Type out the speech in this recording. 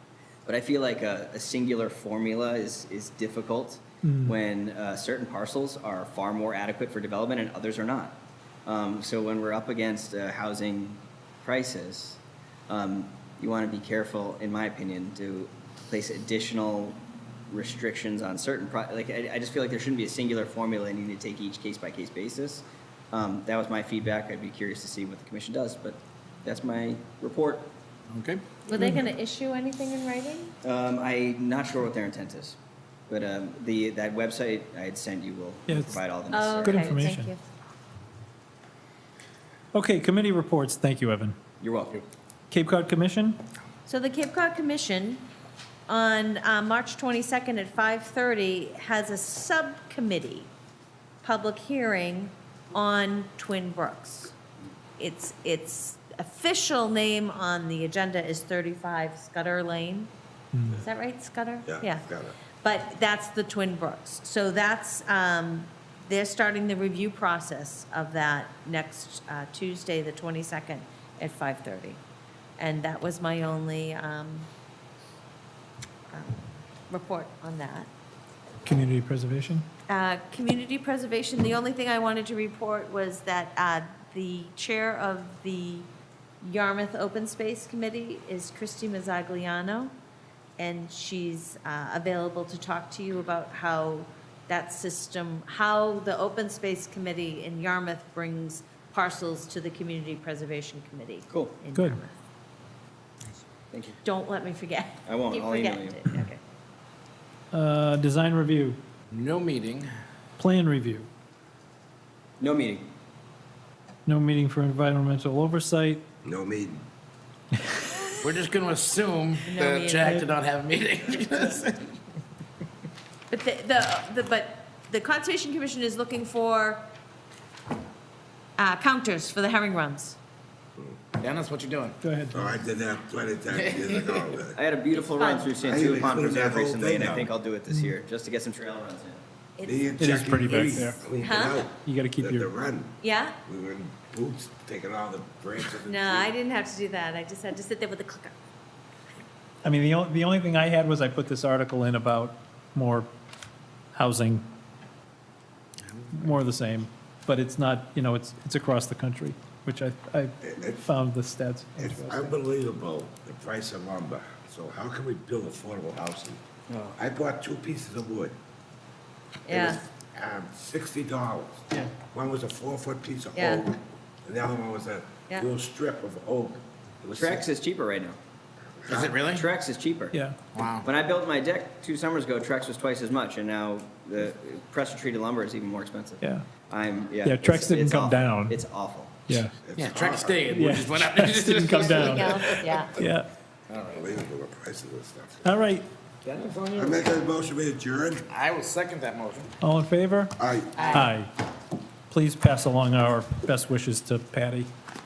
But I feel like a, a singular formula is, is difficult when uh, certain parcels are far more adequate for development and others are not. Um, so when we're up against a housing crisis, um, you want to be careful, in my opinion, to place additional restrictions on certain pro- like I, I just feel like there shouldn't be a singular formula and you need to take each case by case basis. Um, that was my feedback. I'd be curious to see what the commission does, but that's my report. Okay, Were Mm. they gonna issue anything in writing? Um, I'm not sure what their intent is, but um, the that website I had sent you will Yeah, it's- provide all the Oh, necessary. Good okay, information. thank you. Okay, committee reports. Thank you, Evan. You're welcome. Cape Cod Commission? So the Cape Cod Commission on uh, March 22nd at 5:30 has a subcommittee public hearing on Twin Brooks. Its, its official name on the agenda is 35 Scudder Lane. Mm. Is that right, Scudder? Yeah, Scudder. But that's the Twin Brooks. So that's, um, they're starting the review process of that next uh, Tuesday, the 22nd, at 5:30. And that was my only um, um, report on that. Community Preservation? Uh, Community preservation, the only thing I wanted to report was that uh, the chair of the Yarmouth Open Space Committee is Christy Mazzagliano, and she's uh, available to talk to you about how that system, how the Open Space Committee in Yarmouth brings parcels to the Community Preservation Committee. Cool. in Good. Yarmouth. Thank you. Don't let me forget. I won't. Keep I'll email you. forgetting it. Okay. Uh, Design Review, no meeting. Plan Review, No meeting. no meeting for environmental oversight. No meeting. We're just going to assume No that meeting. Jack did not have a meeting. But the, the, the, but the Conservation Commission is looking for, uh, counters for the herring runs. Dennis, what you doing? Go ahead. Oh, I did that plenty of times years ago. I had a beautiful It's fun. run through I think Santua they Pond cleaned that Preserve whole recently, and thing Mm-hmm. I out. think I'll do it this year just to get some trail runs in. It's, It E. is pretty back there. Huh? You gotta keep The your- run, yeah? we were in boots, taking all the branches and. No, I didn't have to do that. I just had to sit there with the clicker. I mean, the only, the only thing I had was I put this article in about more housing, more of the same, but it's not, you know, it's, it's across the country, which I, I found the stats It's interesting. unbelievable, the price of lumber. So how can we build affordable housing? Oh. I bought two pieces of wood. It Yeah, was, Um, sixty dollars. Yeah. One was a four-foot piece of oak, Yeah. and the other one was a Yeah. little strip of oak. It was Trex six- is cheaper right now. Is it really? Trex is cheaper. Yeah, Wow. When I built my deck two summers ago, Trex was twice as much, and now the pressure treated lumber is even more expensive. yeah, I'm yeah. Yeah, Trex it's- didn't it's come awful. down. It's awful. yeah, it's Yeah, Trek hard. stayed, Yeah. which is what I. Just didn't come down, yeah. yeah. Unbelievable, the price of this stuff. All right, I make a motion, we adjourn. I will second that motion. all in favor? Aye. Aye. Please pass along our best wishes to Patty.